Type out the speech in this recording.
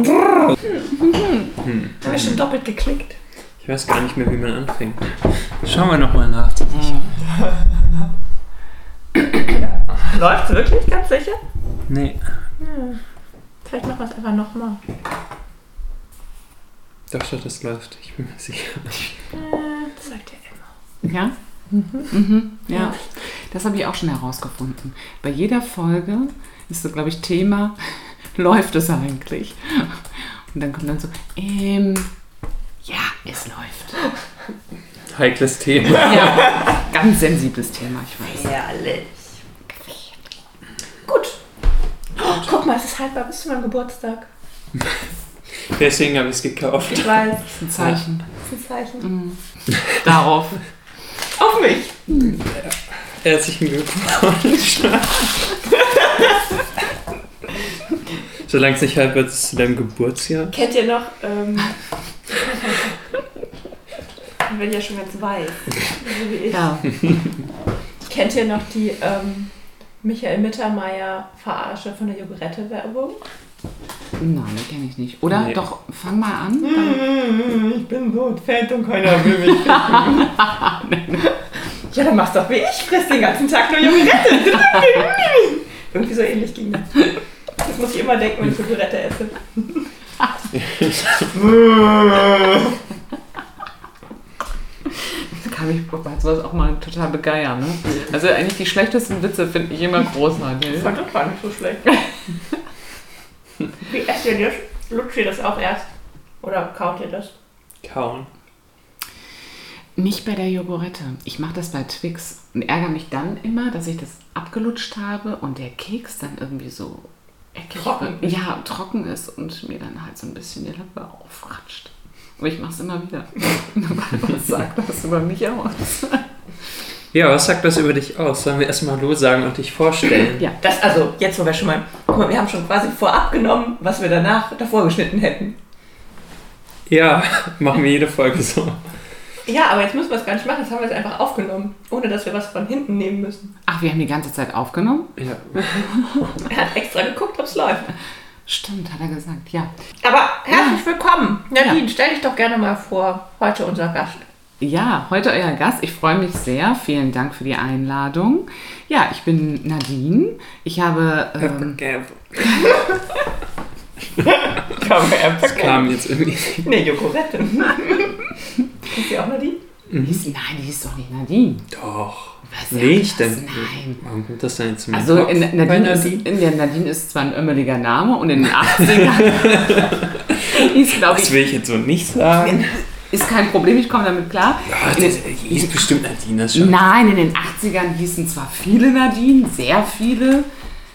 Da habe ich schon doppelt geklickt. Hm. Ich weiß gar nicht mehr, wie man anfängt. Schauen wir nochmal nach. Läuft's wirklich? Ganz sicher? Nee, Hm. Vielleicht machen wir es einfach nochmal. doch, doch, das läuft. Ich bin mir sicher. Äh, Das sagt ja immer. Ja? Mhm. Ja, das habe ich auch schon herausgefunden. Bei jeder Folge ist so, glaube ich, Thema, läuft es eigentlich? Und dann kommt dann so, ähm, ja, es läuft. Heikles Thema. Ja, ganz sensibles Thema, ich weiß. Herrlich. Gut. Oh, guck mal, es ist haltbar bis zu meinem Geburtstag. Deswegen habe ich es gekauft. Ich weiß, das Das ist ein Zeichen Mhm. ist ein Zeichen. darauf. Auf mich! Herzlichen Glückwunsch. Solange es nicht halb wird zu deinem Geburtsjahr. Kennt ihr noch? Ähm, ich bin ja schon ganz weiß. So wie ich. Ja, Kennt ihr noch die ähm, Michael Mittermeier Verarsche von der Jogurette-Werbung? nein, das kenne ich nicht. Oder Nee. doch, fang mal an. Mm, Ich bin so fett und keiner will mich. ja, dann mach's doch wie ich, friss den ganzen Tag nur Jogurette. Irgendwie so ähnlich ging das. Das muss ich immer denken, wenn ich Jogurette esse. Da kam ich bei sowas auch mal total begeiern. Ne? Also eigentlich die schlechtesten Witze finde ich immer großartig. fand das gar nicht so schlecht. wie esst ihr das? Lutscht ihr das auch erst? Oder kaut ihr das? Kauen. Nicht bei der Jogurette. Ich mache das bei Twix und ärgere mich dann immer, dass ich das abgelutscht habe und der Keks dann irgendwie so eckig Trocken. wird. Ja, trocken ist und mir dann halt so ein bisschen die Lippe aufratscht. Aber ich mache es immer wieder. Was sagt das über mich aus? Ja, was sagt das über dich aus? Sollen wir erstmal Hallo sagen und dich vorstellen? Ja. Das, also, jetzt wo wir schon mal. Guck mal, wir haben schon quasi vorab genommen, was wir danach davor geschnitten hätten. Ja, machen wir jede Folge so. Ja, aber jetzt müssen wir es gar nicht machen. Das haben wir jetzt einfach aufgenommen, ohne dass wir was von hinten nehmen müssen. Ach, wir haben die ganze Zeit aufgenommen? Ja. Er hat extra geguckt, ob es läuft. Stimmt, hat er gesagt, ja. Aber herzlich willkommen. Nadine, stell dich doch gerne mal vor. Heute unser Gast. Ja, heute euer Gast. Ich freue mich sehr. Vielen Dank für die Einladung. Ja, ich bin Nadine. Ich habe. Äh, Ähm, Komm, Das kam jetzt irgendwie. Ne, Jokorette. Ist die auch Nadine? hieß, nein, die hieß doch nicht Nadine. Doch. Was Nicht das? denn? Nein. Warum kommt das denn jetzt in meinen Also Kopf? in Bei Nadine, ist, in der Nadine ist zwar ein ömmeliger Name und in den 80ern ist, glaube Das ich, will ich jetzt so nicht sagen. ist kein Problem, ich komme damit klar. Ja, das hieß bestimmt Nadine schon. Nein, in den 80ern hießen zwar viele Nadine, sehr viele,